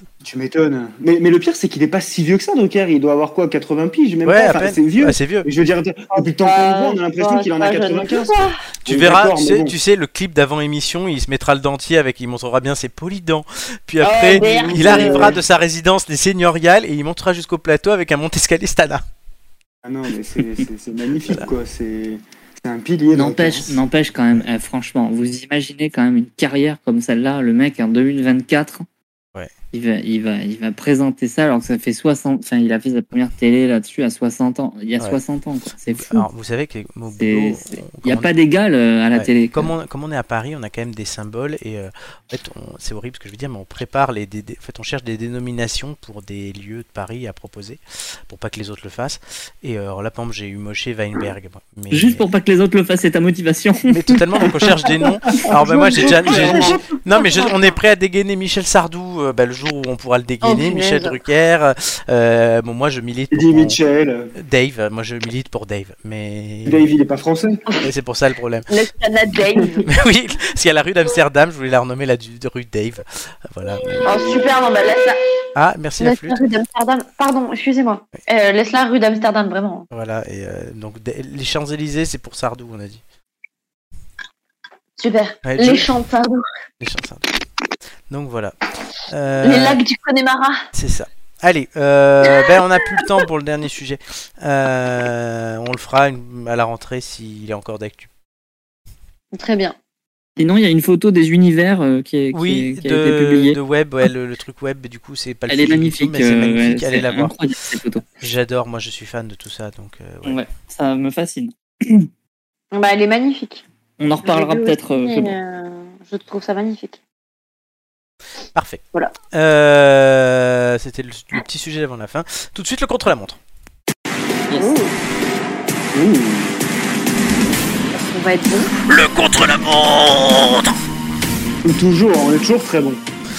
Tu m'étonnes. Mais, mais le pire, c'est qu'il est pas si vieux que ça, Drucker. Il doit avoir quoi, 80 piges même ouais, pas. à Enfin, peine. C'est vieux. Ouais, Ah, c'est vieux. Mais Je veux dire, depuis le temps qu'on le voit, on a l'impression qu'il en a 95. Tu Oui, verras, d'accord, tu mais sais, bon. tu sais, le clip d'avant émission, il se mettra le dentier avec, il montrera bien ses polydents. Puis Ah, après, merde. il arrivera de sa résidence des seigneuriales et il montera jusqu'au plateau avec un Montescalier Stana. Ah non, mais c'est- c'est c'est magnifique, quoi. C'est c'est un pilier. euh, dans N'empêche, n'empêche quand même, eh, franchement, vous imaginez quand même une carrière comme celle-là, le mec en 2024. Ouais. Il va, il, va, il va présenter ça alors que ça fait 60. Enfin, il a fait sa première télé là-dessus à 60 ans. Il y a Ouais. 60 ans, quoi. C'est fou. Alors, vous savez que au C'est- boulot, c'est- on- Il n'y a comment- pas d'égal euh, à la Ouais. télé. quoi. Comme on, comme on est à Paris, on a quand même des symboles et euh, en fait, on- c'est horrible ce que je veux dire, mais on prépare les, dé- dé- en fait, on cherche des dénominations pour des lieux de Paris à proposer, pour pas que les autres le fassent. Et euh, alors là, par exemple, j'ai eu Moshe Weinberg, moi. mais Juste pour pas que les autres le fassent, c'est ta motivation. mais totalement. Donc on cherche des noms. Alors bah, moi, j'ai déjà, j'ai- non, mais je- on est prêt à dégainer Michel Sardou euh, bah, le jour où on pourra le dégainer, Oh, punaise. Michel Drucker. euh, bon, moi, je milite pour Eddie mon- Mitchell. Dave. euh, Moi, je milite pour Dave, mais Dave, il est pas français. mais c'est pour ça le problème. Le Canadien. Mais oui, parce qu'il y a la rue d'Amsterdam, je voulais la renommer la du- rue Dave. Voilà. Oh, super, non, bah laisse la, Ah, merci la laisse la flûte. rue d'Amsterdam. Pardon, excusez-moi. Euh, laisse la rue d'Amsterdam, vraiment. Voilà, et euh, donc des- les Champs-Élysées, c'est pour Sardou, on a dit. Super. Ouais, Les Joe- champs, pardon. les Champs-Sardou. Donc voilà. Euh, Les lacs du Connemara. C'est ça. Allez, euh, ben on n'a plus le temps pour le dernier sujet. Euh, on le fera une- à la rentrée s'il est encore d'actu. Très bien. Sinon, il y a une photo des univers euh, qui, est- qui Oui, est- qui a été de, publiée. de web, ouais, le, le truc web, du coup, c'est pas le Elle est sujet du magnifique. tout, mais c'est euh, magnifique. ouais, Allez c'est la voir. incroyable, cette photo. J'adore, moi je suis fan de tout ça, donc euh, ouais. Ouais, ça me fascine. Bah, elle est magnifique. On en reparlera Je l'ai peut-être. aussi, euh, je- euh, je trouve ça magnifique. Parfait. Euh, Voilà. C'était le, le petit sujet avant la fin. Tout de suite, le contre-la-montre. Yes. On va être bon. Ou toujours, on est toujours très bon.